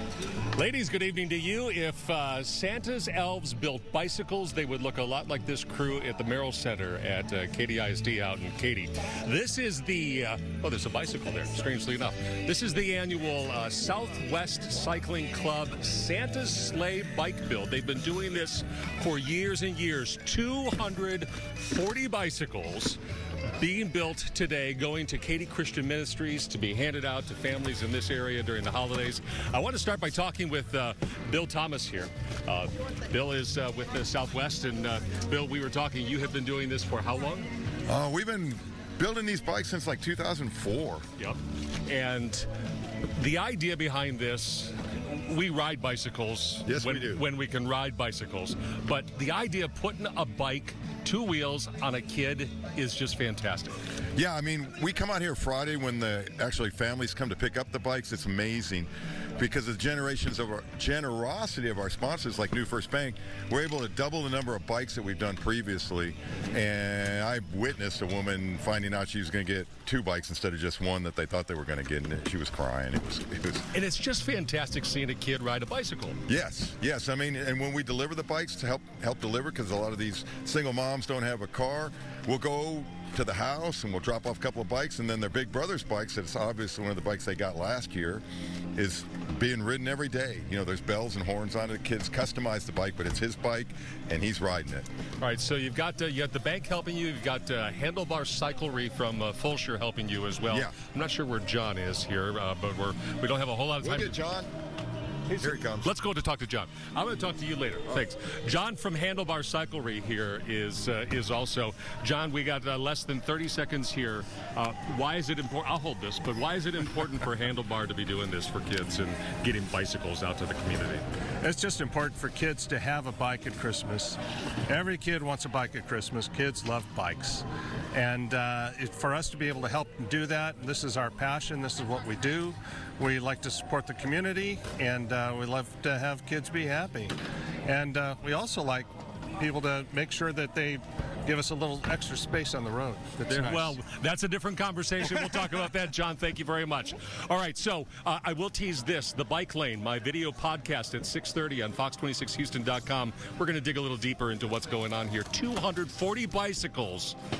Ladies, good evening to you. If uh, Santa's elves built bicycles, they would look a lot like this crew at the Merrell Center at uh, Katy ISD out in Katy. This is the, uh, oh, there's a bicycle there, strangely enough. This is the annual uh, Southwest Cycling Club Santa's Sleigh Bike Build. They've been doing this for years and years. 240 bicycles being built today, going to Katy Christian Ministries to be handed out to families in this area during the holidays. I want to start by talking with uh, Bill Thomas here. Uh, Bill is uh, with the Southwest, and uh, Bill, we were talking. You have been doing this for how long? Uh, we've been building these bikes since like 2004. Yep. And the idea behind this we ride bicycles yes, when, we do. when we can ride bicycles. But the idea of putting a bike, two wheels on a kid is just fantastic. Yeah, I mean, we come out here Friday when the actually families come to pick up the bikes. It's amazing because of the generations of our generosity of our sponsors like NewFirst Bank, we're able to double the number of bikes that we've done previously. And I witnessed a woman finding out she was going to get two bikes instead of just one that they thought they were going to get, and she was crying. It was, it was. And it's just fantastic seeing a kid ride a bicycle. Yes, yes. I mean, and when we deliver the bikes to help help deliver, because a lot of these single moms don't have a car, we'll go to the house and we'll drop off a couple of bikes and then their big brother's bikes that's obviously one of the bikes they got last year is being ridden every day. You know there's bells and horns on it. The kids customize the bike but it's his bike and he's riding it. All right so you've got uh, you got the bank helping you you've got uh, handlebar cyclery from uh, Fulshear helping you as well. Yeah. i'm not sure where john is here uh, but we're we don't have a whole lot of time we'll get john here he comes. Let's go to talk to John. I'm going to talk to you later. Thanks. John from Handlebar Cyclery here is uh, is also. John, we got uh, less than 30 seconds here. Uh, why is it important? I'll hold this, but why is it important for Handlebar to be doing this for kids and getting bicycles out to the community? It's just important for kids to have a bike at Christmas. Every kid wants a bike at Christmas. Kids love bikes. And uh, it, for us to be able to help do that, this is our passion. This is what we do. We like to support the community, and uh, we love to have kids be happy. And uh, we also like people to make sure that they give us a little extra space on the road. That's nice. Well, that's a different conversation. We'll talk about that, John. Thank you very much. All right, so uh, I will tease this: the Bike Lane, my video podcast at 6:30 on Fox26Houston.com. We're going to dig a little deeper into what's going on here. 240 bicycles